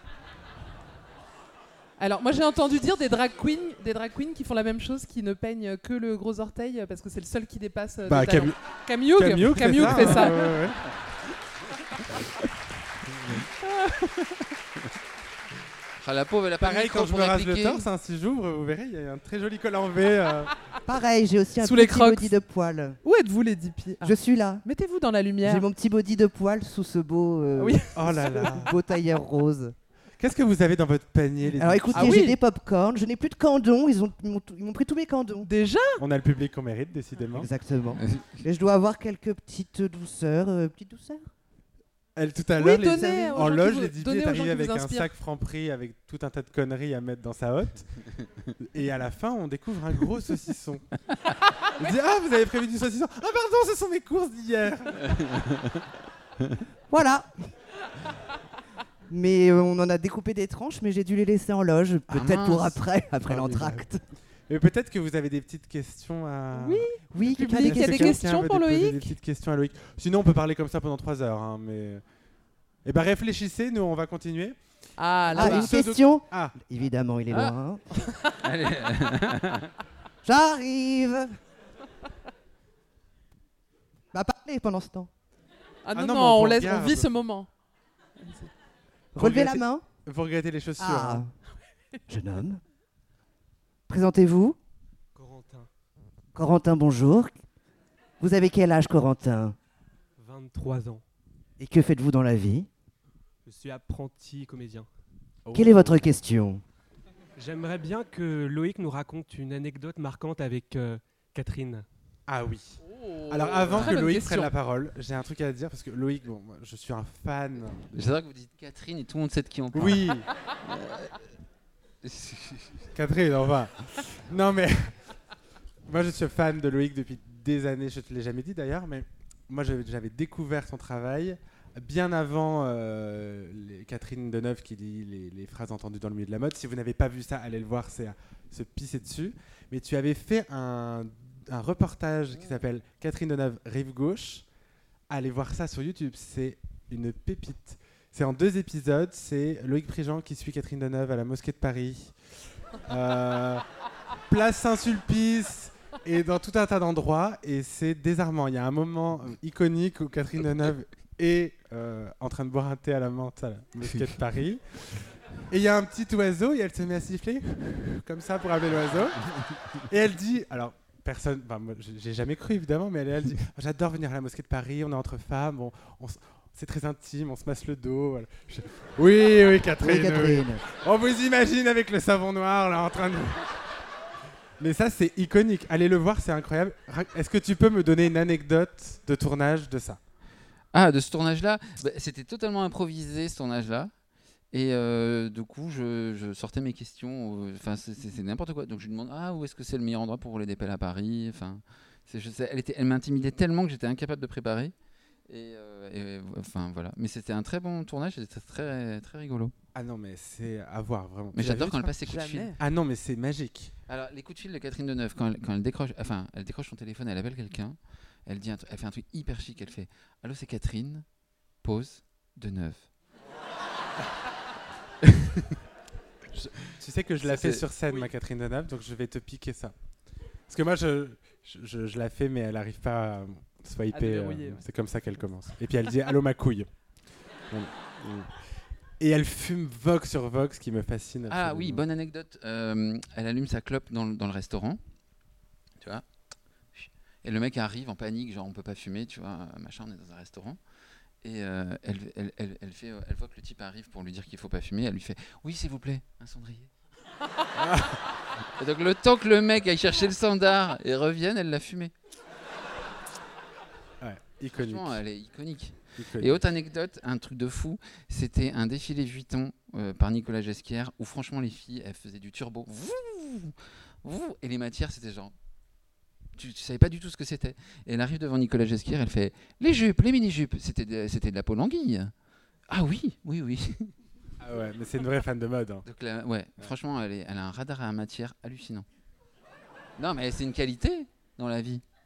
Alors, moi j'ai entendu dire des drag queens, des drag queens qui font la même chose, qui ne peignent que le gros orteil euh, parce que c'est le seul qui dépasse. euh, de Bah, talon. Cam- Cam Youg, Cam Youg Cam Youg fait hein, ça. ouais, ouais, ouais. Ah, la pauvre, elle a pas Pareil, mis quand le je temps me pour rase le répliquer. torse, hein, si j'ouvre, vous verrez, il y a un très joli col en V. euh, Pareil, j'ai aussi un Sous les petit crocs. body de poils. Où êtes-vous les 10 pieds Ah. Je suis là. Mettez-vous dans la J'ai lumière. mon petit body de poils sous ce beau, euh, Oui. Oh là là. beau tailleur rose. Qu'est-ce que vous avez dans votre panier, les Alors amis écoutez, Ah oui. j'ai des pop-corn, je n'ai plus de candons, ils ont- ils m'ont ils m'ont pris tous mes candons. Déjà On a le public qu'on mérite, décidément. Exactement. Et je dois avoir quelques petites douceurs. euh, petites douceurs Ah, Elle, tout à Oui, l'heure, les- donnez aux en gens qui loge, vous- les Didier donnez est aux gens qui arrivé avec vous un inspirent. sac franc-prix avec tout un tas de conneries à mettre dans sa hotte. et à la fin, on découvre un gros saucisson. Il dit Ah, vous avez prévu du saucisson Ah, pardon, ce sont mes courses d'hier Voilà Mais euh, on en a découpé des tranches, mais j'ai dû les laisser en loge, Ah, peut-être pour mince. après, après Formidable. l'entracte. Et peut-être que vous avez des petites questions à. Oui, Oui, Le quelqu'un public a a des des questions questions veut pour déposer Des Loïc petites questions à Loïc. Sinon, on peut parler comme ça pendant 3 heures. hein, mais... Eh ben, réfléchissez, nous, on va continuer. Ah, Ah, là-bas. une Ceux de- question Ah, Évidemment, il est hein. Ah. loin. Allez, J'arrive Bah parlez pendant ce temps. Ah non, Ah non, non, mais on vous on, laisse, on regarde. vit ce moment. Relevez la regrettez- main. Vous regrettez les chaussures. Ah. hein. Jeune homme. Présentez-vous. Corentin, Corentin, bonjour. Vous avez quel âge, Corentin 23 ans. Et que faites-vous dans la vie Je suis apprenti comédien. Oh. Quelle est votre question J'aimerais bien que Loïc nous raconte une anecdote marquante avec euh, Catherine. Ah oui. Oh. Alors avant Très que bonne Loïc question. prenne la parole, j'ai un truc à dire parce que Loïc, bon, moi, je suis un fan. de- j'adore que vous dites Catherine et tout le monde sait de qui on parle. Oui, Catherine, on va. Non mais moi je suis fan de Loïc depuis des années. Je te l'ai jamais dit d'ailleurs, mais moi j'avais j'avais découvert son travail bien avant euh, les- Catherine Deneuve qui dit les, les phrases entendues dans le milieu de la mode. Si vous n'avez pas vu ça, allez le voir, c'est à se pisser dessus. Mais tu avais fait un, un reportage qui s'appelle Catherine Deneuve Rive Gauche. Allez voir ça sur YouTube, c'est une pépite. C'est en deux épisodes, c'est Loïc Prigent qui suit Catherine Deneuve à la mosquée de Paris, euh, place Saint-Sulpice et dans tout un tas d'endroits. Et c'est désarmant. Il y a un moment euh, iconique où Catherine Deneuve est euh, en train de boire un thé à la menthe à la mosquée de Paris. Et il y a un petit oiseau et elle se met à siffler comme ça pour appeler l'oiseau. Et elle dit, alors personne, enfin, moi, j'ai- j'ai jamais cru évidemment, mais elle, elle dit, Oh, j'adore venir à la mosquée de Paris, on est entre femmes, on- on s- c'est très intime, on se masse le dos. voilà. Je- Oui, oui, Catherine. Oui, oui. Catherine. On vous imagine avec le savon noir là en train de. Mais ça c'est iconique. Allez le voir, c'est incroyable. Ra- Est-ce que tu peux me donner une anecdote de tournage de ça Ah, de ce tournage-là, bah, c'était totalement improvisé ce tournage-là. Et euh, du coup, je, je sortais mes questions. euh, Enfin, c'est- c'est c'est n'importe quoi. Donc je lui demande ah où est-ce que c'est le meilleur endroit pour rouler des pelles à Paris. Enfin, c'est- je sais- elle était, elle m'intimidait tellement que j'étais incapable de préparer. Et, euh, et, euh, enfin voilà. Mais c'était un très bon tournage. C'était très très rigolo. Ah non mais c'est à voir vraiment. Mais Tu l'as j'adore vu, quand elle toi passe ses coups de fil. Ah non mais c'est magique. Alors, les coups de fil de Catherine Deneuve, quand elle, quand elle décroche, enfin, elle décroche son téléphone, elle appelle quelqu'un, elle, dit un tru- elle fait un truc hyper chic, elle fait Allô, c'est Catherine, pause, Deneuve. Tu sais que je la C'est- fais sur scène, ma Catherine Deneuve, donc je vais te piquer ça. Parce que moi, je, je, je- je la fais, mais elle n'arrive pas à swiper. euh, verrouiller, ouais. C'est comme ça qu'elle commence. Et puis elle dit Allô, ma couille. Donc, euh, Et elle fume Vox sur Vox, qui me fascine. Ah absolument. oui, bonne anecdote. Euh, elle allume sa clope dans le, dans le restaurant, tu vois. Et le mec arrive en panique, genre on peut pas fumer, tu vois, machin, on est dans un restaurant. Et euh, elle, elle, elle- elle fait, euh, elle voit que le type arrive pour lui dire qu'il faut pas fumer. Elle lui fait Oui, s'il vous plaît, un cendrier. et donc le temps que le mec aille chercher le standard et revienne, elle l'a fumé. Ouais, iconique. Franchement, elle est iconique. iconique. Et autre anecdote, un truc de fou, c'était un défilé Vuitton euh, par Nicolas Gesquière où franchement les filles elles faisaient du turbo. Vouh, vouh, et les matières c'était genre. Tu, tu savais pas du tout ce que c'était. Et elle arrive devant Nicolas Gesquière, elle fait les jupes, les mini-jupes, c'était de, c'était de la peau languille. Ah oui, oui, oui. Ah ouais, mais c'est une vraie fan de mode. hein. Donc là, ouais, franchement, elle, est- elle a un radar à matière hallucinant. Non, mais c'est une qualité dans la vie.